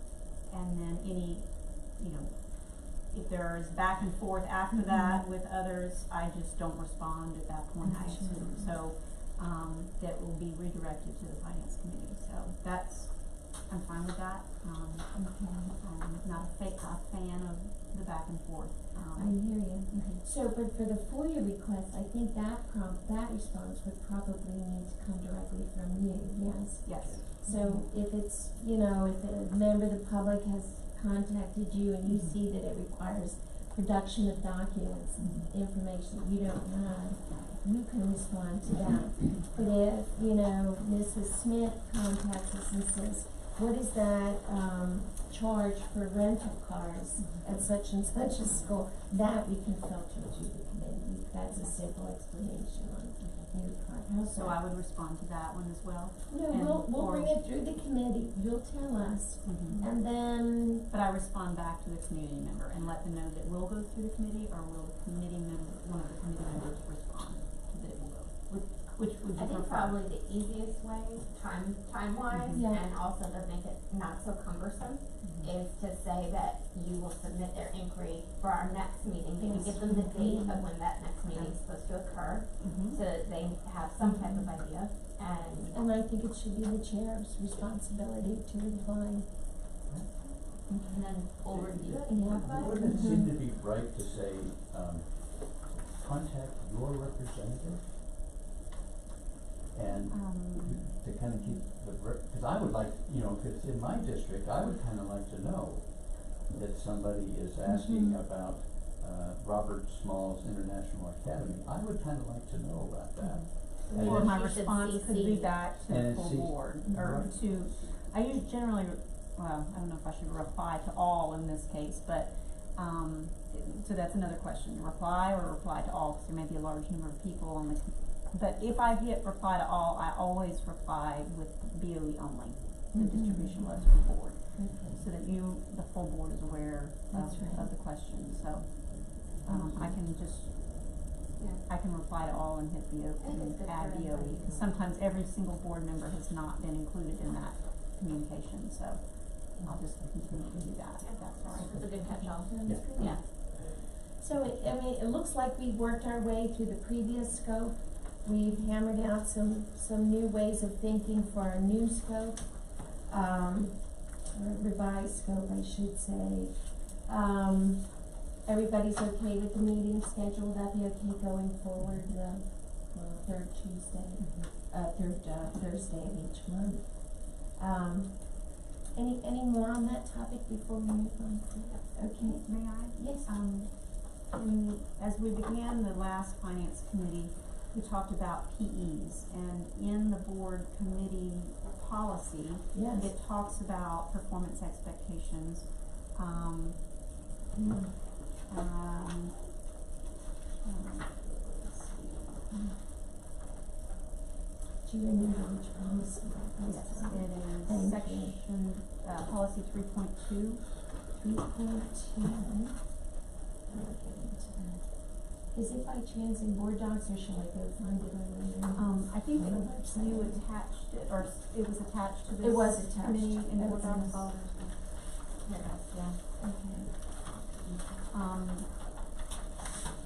any, you know, if there's back and forth after that with others, I just don't respond at that point, I Mhm. assume. So, um, that will be redirected to the finance committee, so that's, I'm fine with that. Um, Uh, I'm not a fa- a fan of the back and forth, I um. hear you. So, but for the FOIA request, I think that prompt, that response would probably need to come directly from you, yes? Yes, So if it's, you know, if a member of the public has contacted you and you Mhm. see that it requires production of documents, Mhm. information that you don't have, you can respond to that. But if, you know, Mrs. Smith contacts us and says, what is that, um, charge for rental cars at such and such a school? That we can filter to the committee, that's a simple explanation on your part, how's so that? I would respond to that one as well. No, and- we'll, we'll or- bring it through the committee, you'll tell us, and then, But I respond back to the community member and let them know that we'll go through the committee or will the committee member, one of the committee members respond to that it will go? Which, which would I you think prefer? probably the easiest way, time, time wise, Mhm. Yeah. and also to make it not so cumbersome, is to say that you will submit their inquiry for our next meeting. Can you Yes. give them the date of Mm-hmm. Mhm. when that next meeting is supposed to occur, Mhm. so that they have some type Mm-hmm. of idea? And, and I think it should be the chair's responsibility to reply. Mm-hmm. and then we'll review it and talk about it. Wouldn't it seem to be right to say, um, contact your representative? And Um, to kind of keep the, because I would like, you know, if it's in my district, I would kind of like to know that somebody is asking Mhm. about, uh, Robert Small's International Academy. I would kind of like to know about that. And Or then- my You should response could be CC. back to the And full CC board, or Right. to, I usually generally, well, I don't know if I should reply to all in this case, but, um, so that's another question, reply or reply to all, because there may be a large number of people on the, but if I hit reply to all, I always reply with BOE only, the Mm-hmm. distribution list for board, so that you, the full board is aware of, That's right. of the question, so, um, I can just Yeah. I can reply to all and hit the, O- I think it's and good add for the everybody. OE, because sometimes every single board member has not been included in that communication, so I'll just continue to do that, if that's all right. It's a good catch-all. Yeah. Yeah. So it, I mean, it looks like we've worked our way through the previous scope, we've hammered out some, some new ways of thinking for our new scope, um, or revised scope, I should say. Um, everybody's okay with the meeting schedule, Will that be okay going forward, the, well, third Tuesday? uh, third, uh, Thursday of each month. Um, any, any more on that topic before we move on? Okay, May I? yes, Um, in, as we began the last finance committee, we talked about PEs, and in the board committee policy, yes. it talks about performance expectations, um, Mm. Um, um, let's see. Do you remember which policy that was? Yes, it Thank you. is section, uh, policy three point two. Three point two. I'll get into that. Is it by chance in board docs or shall I go find it on my own? Um, I think On the website? you attached it, or s- it was attached to this. It was attached. Committee in It board was. docs. Yeah. Okay. Um.